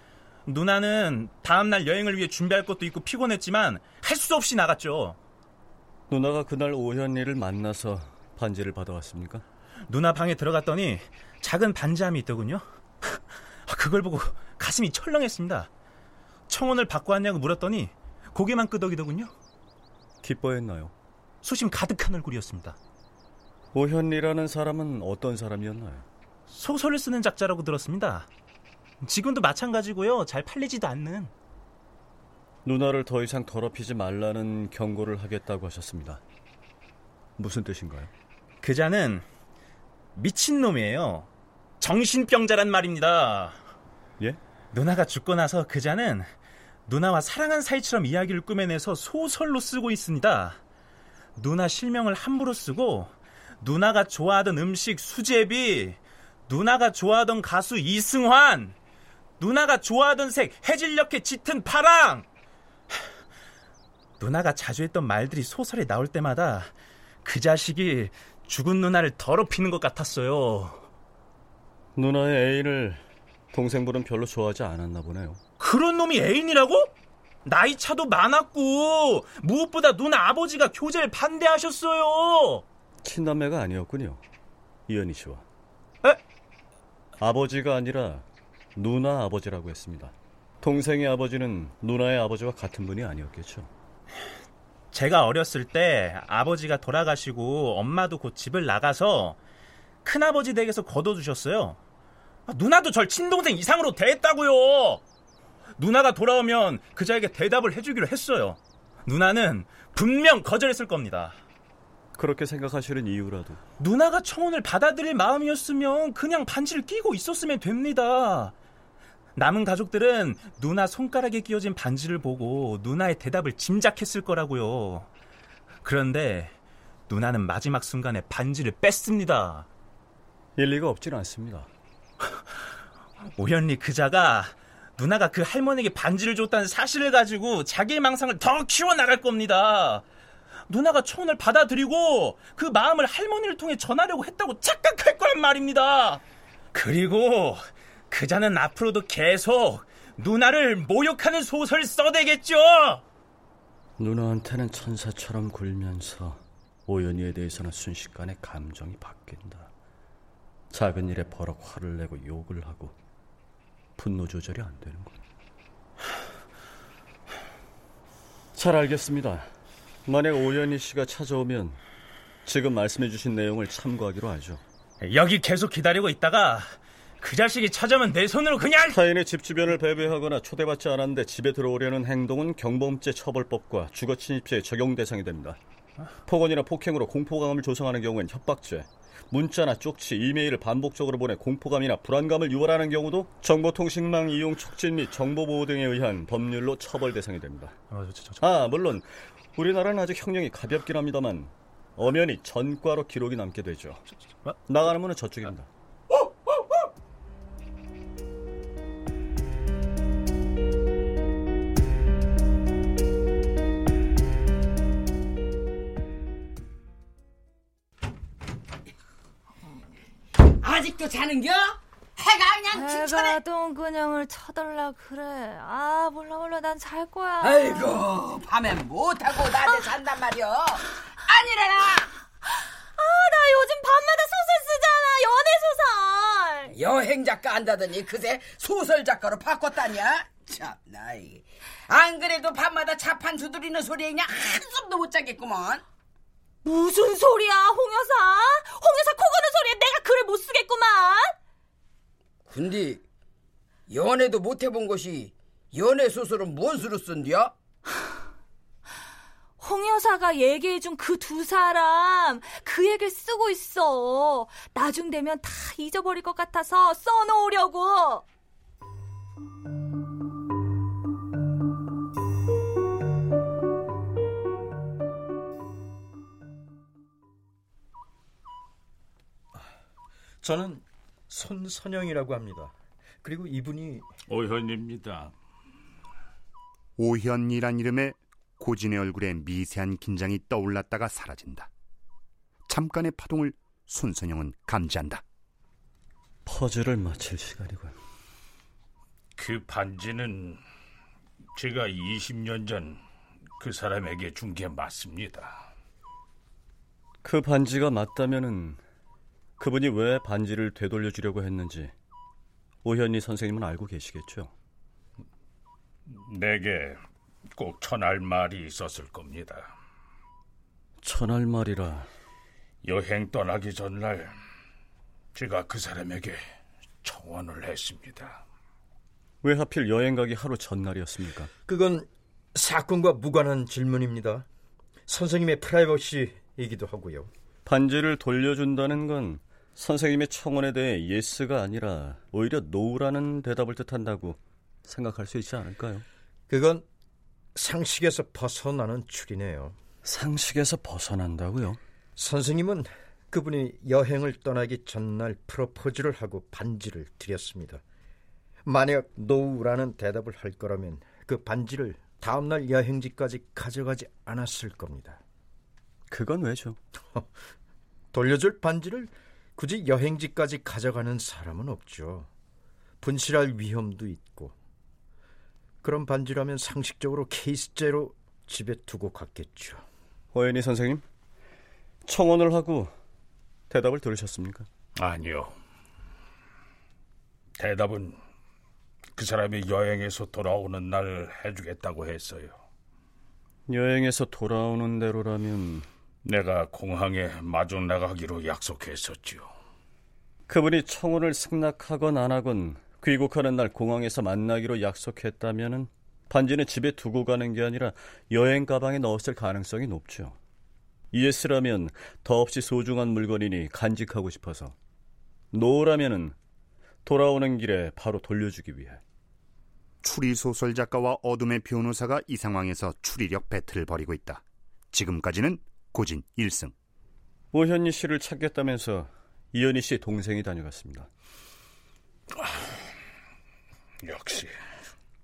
누나는 다음날 여행을 위해 준비할 것도 있고 피곤했지만 할 수 없이 나갔죠. 누나가 그날 오현리를 만나서 반지를 받아왔습니까? 누나 방에 들어갔더니 작은 반지함이 있더군요. 그걸 보고 가슴이 철렁했습니다. 청혼을 받고 왔냐고 물었더니 고개만 끄덕이더군요. 기뻐했나요? 수심 가득한 얼굴이었습니다. 오현리라는 사람은 어떤 사람이었나요? 소설을 쓰는 작자라고 들었습니다. 지금도 마찬가지고요. 잘 팔리지도 않는. 누나를 더 이상 더럽히지 말라는 경고를 하겠다고 하셨습니다. 무슨 뜻인가요? 그자는 미친놈이에요. 정신병자란 말입니다. 예? 누나가 죽고 나서 그자는 누나와 사랑한 사이처럼 이야기를 꾸며내서 소설로 쓰고 있습니다. 누나 실명을 함부로 쓰고 누나가 좋아하던 음식 수제비, 누나가 좋아하던 가수 이승환, 누나가 좋아하던 색 해질녘의 짙은 파랑. 누나가 자주 했던 말들이 소설에 나올 때마다 그 자식이 죽은 누나를 더럽히는 것 같았어요. 누나의 애인을 동생분은 별로 좋아하지 않았나 보네요. 그런 놈이 애인이라고? 나이 차도 많았고 무엇보다 누나 아버지가 교제를 반대하셨어요. 친남매가 아니었군요. 이현희 씨와. 에? 아버지가 아니라 누나 아버지라고 했습니다. 동생의 아버지는 누나의 아버지와 같은 분이 아니었겠죠. 제가 어렸을 때 아버지가 돌아가시고 엄마도 곧 집을 나가서 큰아버지 댁에서 거둬두셨어요. 아, 누나도 절 친동생 이상으로 대했다고요. 누나가 돌아오면 그자에게 대답을 해주기로 했어요. 누나는 분명 거절했을 겁니다. 그렇게 생각하시는 이유라도 누나가 청혼을 받아들일 마음이었으면 그냥 반지를 끼고 있었으면 됩니다. 남은 가족들은 누나 손가락에 끼워진 반지를 보고 누나의 대답을 짐작했을 거라고요. 그런데 누나는 마지막 순간에 반지를 뺐습니다. 일리가 없진 않습니다. 오현리 그자가 누나가 그 할머니에게 반지를 줬다는 사실을 가지고 자기의 망상을 더 키워나갈 겁니다. 누나가 청혼을 받아들이고 그 마음을 할머니를 통해 전하려고 했다고 착각할 거란 말입니다. 그리고 그자는 앞으로도 계속 누나를 모욕하는 소설 써대겠죠. 누나한테는 천사처럼 굴면서 오연이에 대해서는 순식간에 감정이 바뀐다. 작은 일에 버럭 화를 내고 욕을 하고 분노 조절이 안 되는군. 잘 알겠습니다. 만약 오연희 씨가 찾아오면 지금 말씀해주신 내용을 참고하기로 하죠. 여기 계속 기다리고 있다가 그 자식이 찾아오면 내 손으로 그냥 타인의 집 주변을 배회하거나 초대받지 않았는데 집에 들어오려는 행동은 경범죄 처벌법과 주거 침입죄 적용 대상이 됩니다. 폭언이나 폭행으로 공포감을 조성하는 경우엔 협박죄, 문자나 쪽지, 이메일을 반복적으로 보내 공포감이나 불안감을 유발하는 경우도 정보통신망 이용 촉진 및 정보보호 등에 의한 법률로 처벌 대상이 됩니다. 아, 물론 우리나라는 아직 형량이 가볍긴 합니다만 엄연히 전과로 기록이 남게 되죠. 나가는 문은 저쪽입니다. 아직도 자는겨? 그냥 내가 똥근형을 쳐달라 그래. 아 몰라 몰라 난 잘 거야. 아이고 밤엔 못하고 낮에 잔단 말이여 아니래나 아나 요즘 밤마다 소설 쓰잖아 연애 소설. 여행 작가 한다더니 그새 소설 작가로 바꿨다냐? 참 나 이 안 그래도 밤마다 자판 두드리는 소리에 그냥 한숨도 못 자겠구먼 무슨 소리야 홍여사? 홍여사 코 고는 소리에 내가 글을 못 쓰겠구만. 근데 연애도 못 해본 것이 연애 소설은 뭔 수로 쓴디야? 홍 여사가 얘기해준 그 두 사람 그 얘기를 쓰고 있어. 나중 되면 다 잊어버릴 것 같아서 써놓으려고. 저는 손선영이라고 합니다. 그리고 이분이 오현입니다. 오현이란 이름에 고진의 얼굴에 미세한 긴장이 떠올랐다가 사라진다. 잠깐의 파동을 손선영은 감지한다. 퍼즐을 맞힐 시간이군. 그 반지는 제가 20년 전 그 사람에게 준 게 맞습니다. 그 반지가 맞다면은 그분이 왜 반지를 되돌려 주려고 했는지 오현희 선생님은 알고 계시겠죠? 내게 꼭 전할 말이 있었을 겁니다. 천할 말이라 여행 떠나기 전날 제가 그 사람에게 청혼을 했습니다. 왜 하필 여행 가기 하루 전날이었습니까? 그건 사건과 무관한 질문입니다. 선생님의 프라이버시이기도 하고요. 반지를 돌려준다는 건 선생님의 청원에 대해 예스가 아니라 오히려 노라는 대답을 뜻한다고 생각할 수 있지 않을까요? 그건 상식에서 벗어나는 추리네요. 상식에서 벗어난다고요? 선생님은 그분이 여행을 떠나기 전날 프로포즈를 하고 반지를 드렸습니다. 만약 노우라는 대답을 할 거라면 그 반지를 다음날 여행지까지 가져가지 않았을 겁니다. 그건 왜죠? 돌려줄 반지를 굳이 여행지까지 가져가는 사람은 없죠. 분실할 위험도 있고. 그런 반지라면 상식적으로 케이스째로 집에 두고 갔겠죠. 호연이 선생님, 청혼을 하고 대답을 들으셨습니까? 아니요. 대답은 그 사람이 여행에서 돌아오는 날 해주겠다고 했어요. 여행에서 돌아오는 대로라면 내가 공항에 마주 나가기로 약속했었지요. 그분이 청혼을 승낙하건 안 하건 귀국하는 날 공항에서 만나기로 약속했다면은 반지는 집에 두고 가는 게 아니라 여행 가방에 넣었을 가능성이 높죠. 예스라면 더없이 소중한 물건이니 간직하고 싶어서 노라면은 돌아오는 길에 바로 돌려주기 위해 추리 소설 작가와 어둠의 변호사가 이 상황에서 추리력 배틀을 벌이고 있다. 지금까지는 고진 1승. 오현희 씨를 찾겠다면서 이현희 씨 동생이 다녀갔습니다. 역시